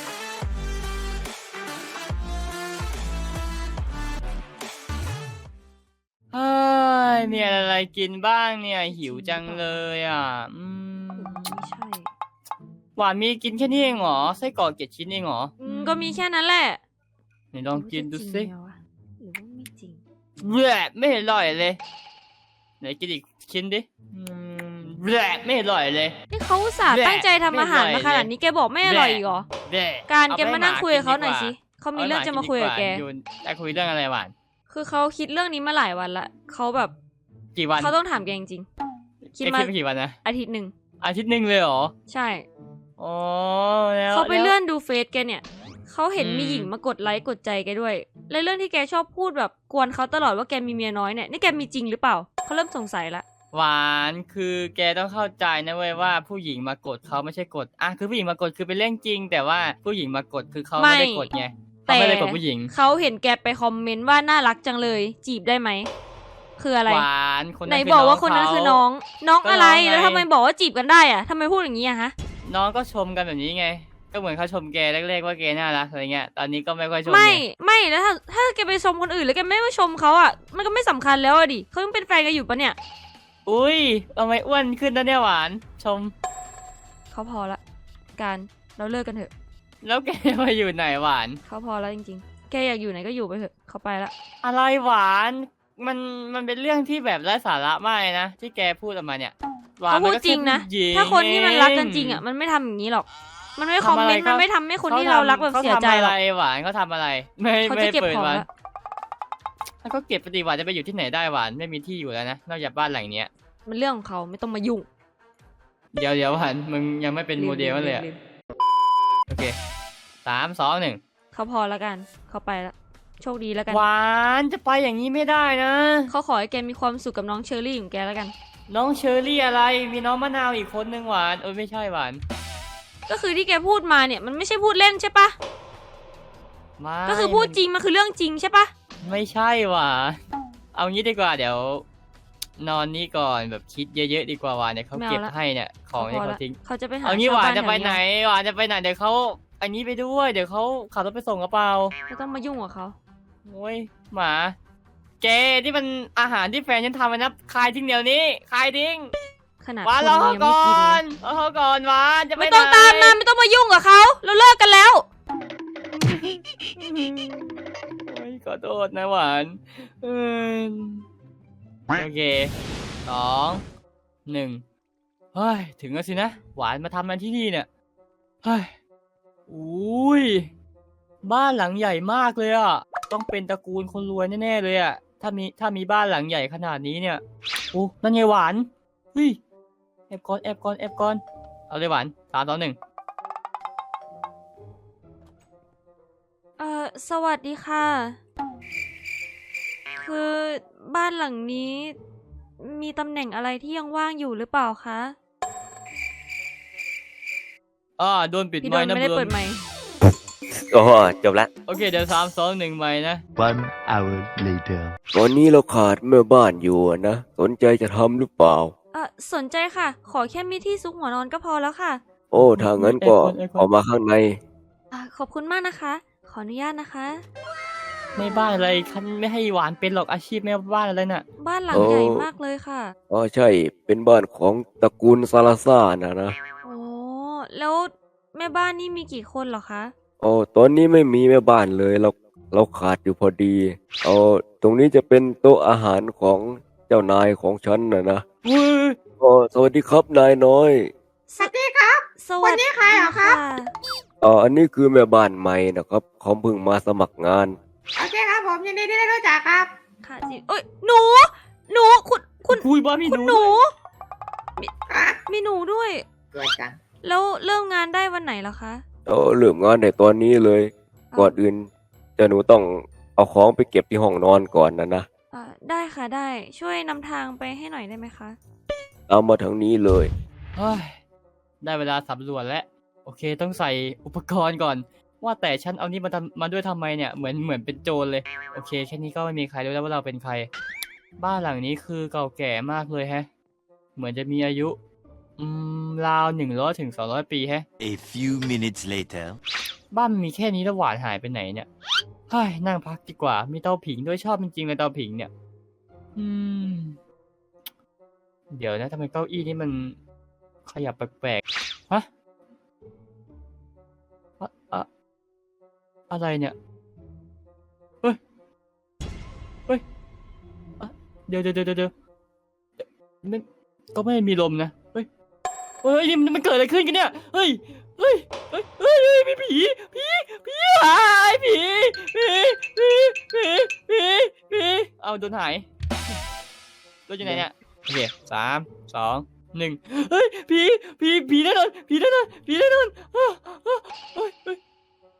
ยมีอะไรกินบ้างเนี่ย หิวจังเลยอะ อืมไม่ใช่ หวานมีกินแค่นี้เองเหรอไส้กรอกเจ็ดชิ้นเองเหรออืมก็มีแค่นั้นแหละไหนลองกินดูสิหรือว่าไม่จริงแหวะไม่อร่อยเลยไหนกินอีกชิ้นดิอืมแหวะไม่อร่อยเลย นี่เขาอุตส่าห์แหละตั้งใจทำอาหารไม่อร่มาอยขนาดนี้แกบอกไม่อร่อยอีกเหรอแหวะการเอแกไปมานั่งให้คุยกับเขาหน่อยดีสิกว่เขามีเรื่องจะมาคุยกับแกอยู่จะคุยเรื่องอะไรหวานคือเขาคิดเรื่องนี้มาหลายวันละเขาแบบ กี่วันเขาต้องถามแกจริงๆคิดแกมาคิดมากี่วันนะอาทิตย์หนึ่งอาทิตย์หนึ่งเลยเหรอ ใช่อ๋อแล้วเขาไปแล้วเลื่อนดูเฟซแกเนี่ยเขาเห็นอืมมีหญิงมากดไลค์กดใจแกด้วย และเรื่องที่แกชอบพูดแบบกวนเขาตลอดว่าแกมีเมียน้อยเนี่ยนี่แกมีจริงหรือเปล่าเขาเริ่มสงสัยละหวานคือแกต้องเข้าใจนะเว้ยว่าผู้หญิงมากดเขาไม่ใช่กดอะคือผู้หญิงมากดคือเป็นเรื่องจริง แต่ว่าผู้หญิงมากดคือเขาไม่ได้กดไงเขาไม่ได้กดผู้หญิงเขาเห็นแกไปคอมเมนต์ว่าน่ารักจังเลย จีบได้ไหม คืออะไร หวานคนไหนนั้นบอกว่าคนนั้นคือน้อง น้องก็อะไรน้องไงแล้วทำไมบอกว่าจีบกันได้อะทำไมพูดอย่างนี้อะฮะ น้องก็ชมกันแบบนี้ไง ก็เหมือนเขาชมแกแรกๆว่าแกน่ารักอะไรเงี้ย ตอนนี้ก็ไม่ค่อยชมไม่ไงไม่แล้วถ้าถ้าแกไปชมคนอื่นแล้วแกไม่มาชมเขาอะมันก็ไม่สำคัญแล้วอะดิเขายังเป็นแฟนกันอยู่ปะเนี่ย อุ้ยทำไมอ้วนขึ้นนะเนี่ยหวาน ชม เขาพอละ การเราเลิกกันเถอะ แล้วแกมาอยู่ไหนหวาน เขาพอแล้วจริง ๆ แกอยากอยู่ไหนก็อยู่ไปเถอะ เขาไปละ อะไรหวาน มันมันเป็นเรื่องที่แบบไร้สาระมากเลยนะที่แกพูดออกมาเนี่ยหวานเขาพูดมันก็จริงนะ แค่ผู้หญิงถ้าคนที่มันรักกันเจริงอะมันไม่ทำอย่างนี้หรอก มันไม่คทำอมอะไรเมนต์เขามันไม่ทำให้คนที่ขเราทำรักแบบเสียใจหรอก เขาทำอะไรหวานเขาทำอะไร ไม่เขาไม่จะเก็บเปิดของหวานแล้วถ้าเขาเก็บปฏิหวานจะไปอยู่ที่ไหนได้หวานไม่มีที่อยู่แล้วนะนอกจากบ้านหลังเนี้ยมันเรื่องของเขาไม่ต้องมายุ่งเดี๋ยวเดี๋ยวหวานมึงยังไม่เป็นโมเดลเลยอะมโอเคสามสองหนึ่งเขาพอแล้วกัน เขาไปละ โชคดีแล้วกัน หวานจะไปอย่างนี้ไม่ได้นะ เขาขอให้แกมีความสุขกับน้องเชอรี่ของแกแล้วกัน น้องเชอรี่อะไรมีน้องมะนาวอีกคนนึงหวานเอ้ยไม่ใช่หวานก็คือที่แกพูดมาเนี่ยมันไม่ใช่พูดเล่นใช่ปะไม่ก็คือพูดจริงมันคือเรื่องจริงใช่ปะไม่ใช่หวานเอางี้ดีกว่าเดี๋ยว นอนนี่ก่อนแบบคิดเยอะๆดีกว่าหวานเดี๋ยวเขาเก็บให้เนี่ยของพเนี่ยอเขาละทิ้งเขาจะไปหาเอางี้ชหวานบ้จะไปแถวไหนหวานจะไปไหนเดี๋ยวเขาอันนี้ไปด้วย เดี๋ยวเขาขับรถไปส่งกระเป๋าไม่ต้องมายุ่งกับเขา โอ้ยหมา แกที่มันอาหารที่แฟนฉันทำไว้นะคายทิ้งเดี๋ยวนี้คายทิ้งขนาดหวานคนรอยังเขาไม่ก่อกินเลยนรอเขาก่อนหวานจะไปไม่ไหนต้องตามมาไม่ต้องมายุ่งกับเขาเราเลิกกันแล้ว โอ้ยขอโทษนะหวานเออโอเคสองหนึ่งเฮ้ยถึงแล้วสินะหวานมาทำมันที่นี่เนี่ยเฮ้ยอุ้ย บ้านหลังใหญ่มากเลยอะ ต้องเป็นตระกูลคนรวยแน่ๆเลยอะ ถ้ามีถ้ามีบ้านหลังใหญ่ขนาดนี้เนี่ย โอ้นั่นไงหวาน เฮ้ย แอบก่อนแอบก่อนแอบก่อน เอาเลยหวานสามสองหนึ่งเอ่อ สวัสดีค่ะ คือบ้านหลังนี้ มีตำแหน่งอะไรที่ยังว่างอยู่หรือเปล่าคะ อ่าโดนปิดพี่ไม้โดนนะไม่ได้เบือเปิดไมค์ โอ้โหจบละ โอเค เดี๋ยวสามสองหนึ่งใหม่นะ One hour later. ตอนนี้เราขาดแม่บ้านอยู่อะนะ สนใจจะทำหรือเปล่า เอ่อสนใจค่ะ ขอแค่มีที่ซุกหัวนอนก็พอแล้วค่ะโอ้ถ้างั้นก็เอ้ยคนเอ้ยคน ออกมาข้างในอ่าขอบคุณมากนะคะ ขออนุญาตนะคะไม่บ้านอะไรคันไม่ให้หวานเป็นหรอกอาชีพแม่บ้านอะไรน่ะ บ้านหลังโอ้ ใหญ่มากเลยค่ะ อ๋อใช่ เป็นบ้านของตระกูลซาลาซ่านะนะ โอ้แล้วแม่บ้านนี่มีกี่คนเหรอคะ โอ้ตอนนี้ไม่มีแม่บ้านเลยเราเราขาดอยู่พอดีโอ้ตรงนี้จะเป็นโต๊ะอาหารของเจ้านายของฉันนะนะอุ้ยโอ้สวัสดีครับนายน้อยสวัสดีครับ สวัสคนนี้ดีใครเหรอครับอ๋ออันนี้คือแม่บ้านใหม่นะครับเขาเพิ่งมาสมัครงาน โอเคครับผมยินดีที่ได้รู้จักครับ ค่ะจิเอ้ยหนู หนูคุณคุณคุยบ้านพี่คุณหหนูนูอะมีหนูด้วย เกิดจังแล้วเริ่มงานได้วันไหนเหรอคะ โอ้เริ่มงานในตอนนี้เลย ก่อนอื่นเจ้าหนูต้องเอาของไปเก็บที่ห้องนอนก่อนนะนะเอ่อได้ค่ะได้ช่วยนำทางไปให้หน่อยได้ไหมคะ เอามาทางนี้เลย เฮ้ยได้เวลาสำรวจแล้ว โอเคต้องใส่อุปกรณ์ก่อน ว่าแต่ฉันเอานี่มาทำมาด้วยทำไมเนี่ยเหมือนเหมือนเป็นโจรเลย โอเคแค่นี้ก็ไม่มีใครรู้แล้วว่าเราเป็นใคร บ้านหลังนี้คือเก่าแก่มากเลยแฮะ เหมือนจะมีอายุ อืมราวหนึ่งร้อยถึงสองร้อยปีแฮะ A few minutes later. บ้านมันมีแค่นี้แล้วหวานหายไปไหนเนี่ยเฮ้ยนั่งพักดีกว่า มีเตาผิงด้วยชอบจริงๆเลยเตาผิงเนี่ย อืม เดี๋ยวนะทำไมเก้าอี้นี่มันขยับแปลกๆ ฮะอะอะอะไรเนี่ย เฮ้ย เฮ้ยอะเดี๋ยวเดี๋ยวเดี๋ยวเดี๋ยวมันก็ไม่มีลมนะ เฮ้ยเฮ้ยนี่มันมันเกิดอะไรขึ้นกันเนี่ยเฮ้ยเฮ้ยเฮ้ยเฮ้ยเฮ้ยมีผีผีผีหายผีผีผีผีผีผีเอาโดนหายรถอยู่ไหนเนี่ยโอเคสามสองหนึ่งเฮ้ยผีผีผีแน่นอนผีแน่นอนผีแน่นอนอ้าวอ้าวเฮ้ยเฮ้ย